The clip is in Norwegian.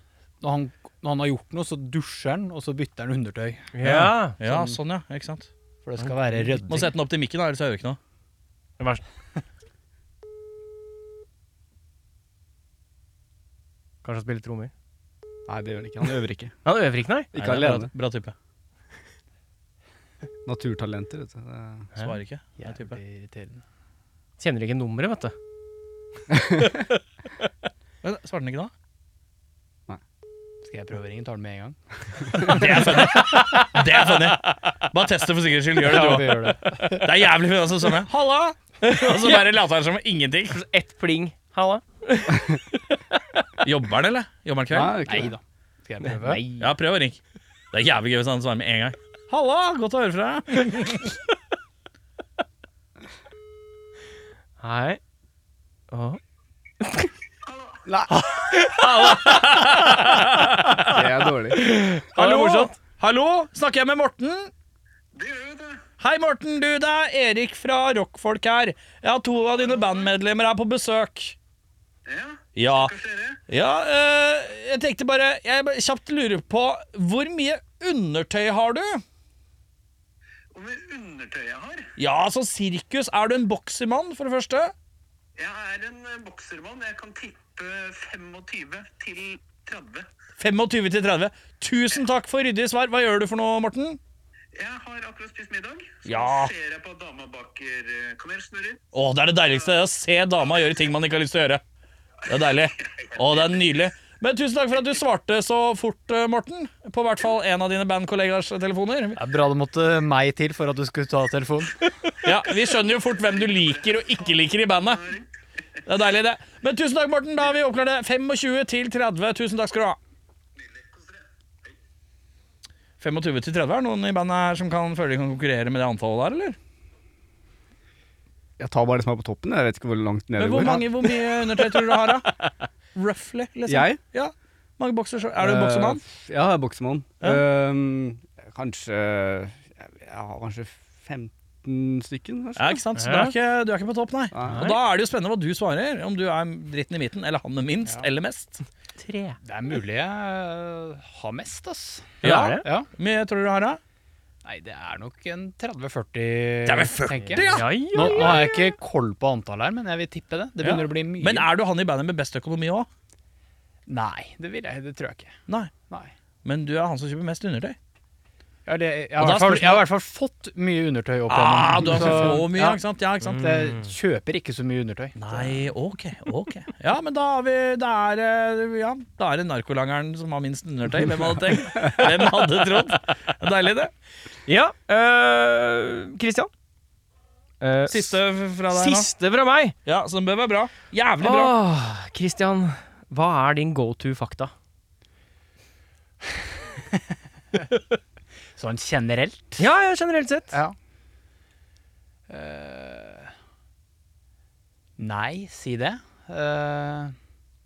når, han når han har gjort noe, så dusjer han, og så bytter han undertøy. ja. Ja, sånn ja, ikke sant For det skal være Må rydding. sette den opp til mikken, da, ellers hører vi ikke noe. Vær så Kanskje han spiller trommer. Nei, det gjør han ikke. Han øver ikke. Han øver ikke, nei. Ikke Nei, det er alene. Bra, bra type. Naturtalenter, vet du. Det er- Svarer ikke. Det er type. Jævlig irriterende. Kjenner ikke nummeret, vet du. Men, svarte den ikke da? Skal jeg prøve å ringe? Tar den med en gang? Det er funny! Bare test det for sikkerhets skyld. Gjør det, du òg. gjør det. Det er jævlig funny altså, sånn. ja. Halla! Og så bare later han som ingenting. Ett pling. Halla. Jobber han, eller? Jobber han kveld? Nei, ikke Nei det. da. Skal jeg prøve? Ja, prøv å ringe. Det er jævlig gøy hvis han svarer med en gang. Halla! Godt å høre fra deg. Hei. Å. Det er dårlig. Hallo! morsomt. Hallo! Snakker jeg med Morten? Hei, Morten. Du, det er Erik fra Rockfolk her. Jeg har to av dine bandmedlemmer her på besøk. Ja. Ja, eh, jeg tenkte bare Jeg bare kjapt lurer på Hvor mye undertøy har du? Hvor mye undertøy jeg har? Ja, så sirkus. Er du en boksemann, for det første? Jeg er en eh, boksermann. Jeg kan tippe 25 til 30. 25 til 30. Tusen takk for ryddig svar. Hva gjør du for noe, Morten? Jeg har akkurat spist middag. Så Ja. ser jeg på at dama baker eh, kanelsnurrer. Å, det er det deiligste. Det er å se dama gjøre ting man ikke har lyst til å gjøre. Det er deilig. Å, det er nydelig. Men tusen takk for at du svarte så fort, eh, Morten. På hvert fall en av dine bandkollegaers telefoner. Det er bra det måtte meg til for at du skulle ta telefonen. Ja, Vi skjønner jo fort hvem du liker og ikke liker i bandet. Det er deilig, det. Men tusen takk, Morten. Da har vi oppklart det. 25 til 30. Tusen takk skal du ha. 25 til 30 er det noen i bandet her som kan føle de kan konkurrere med det antallet der, eller? Jeg tar bare det som er på toppen. Jeg vet ikke hvor langt ned Men det hvor, går. mange, hvor mye undertøy tror du du har, da? Roughly, liksom. Jeg? Ja. Mange bokser, er du en boksemann? Eh, ja, jeg er boksemann. Ja. Ehm, kanskje Jeg har kanskje 15 stykken, kanskje. Ja, ikke sant? Så du er ikke, du er ikke på topp, nei. Nei. Og da er det jo spennende hva du svarer. Om du er dritten i midten, eller han med minst, eller mest. Det er mulig jeg har mest, ass. Ja, det er det. Ja. Hvor mye tror du du har, da? Nei, det er nok en 30-40, er vel 40, tenker jeg. Ja, ja, Nå, nå har jeg ikke koll på antallet her, men jeg vil tippe det. Det Ja. begynner å bli mye. Men er du han i bandet med best økonomi òg? Nei, det, vil jeg, det tror jeg ikke. Nei. Nei. Men du er han som kjøper mest undertøy. Jeg, har det, jeg, har Og da i hvert fall, spørs- jeg har i hvert fall fått mye undertøy opp Ah, igjennom, du har så så- få mye, ja. ikke sant? Ja, Mm. ikke sant? Jeg kjøper ikke så mye undertøy. Nei, ok, ok. Ja, men da har vi Det er, eh, ja, da er det narkolangeren som har minst undertøy. Hvem hadde tenkt? Hvem hadde trodd? Deilig, det. Ja, øh, Christian. Øh, Siste fra deg nå. siste fra meg. Ja, så den bør være bra. Jævlig bra. Åh, Christian, hva er din go to-fakta? Sånn generelt. Ja, ja, generelt sett. Ja. Eh, nei, si det. Uh,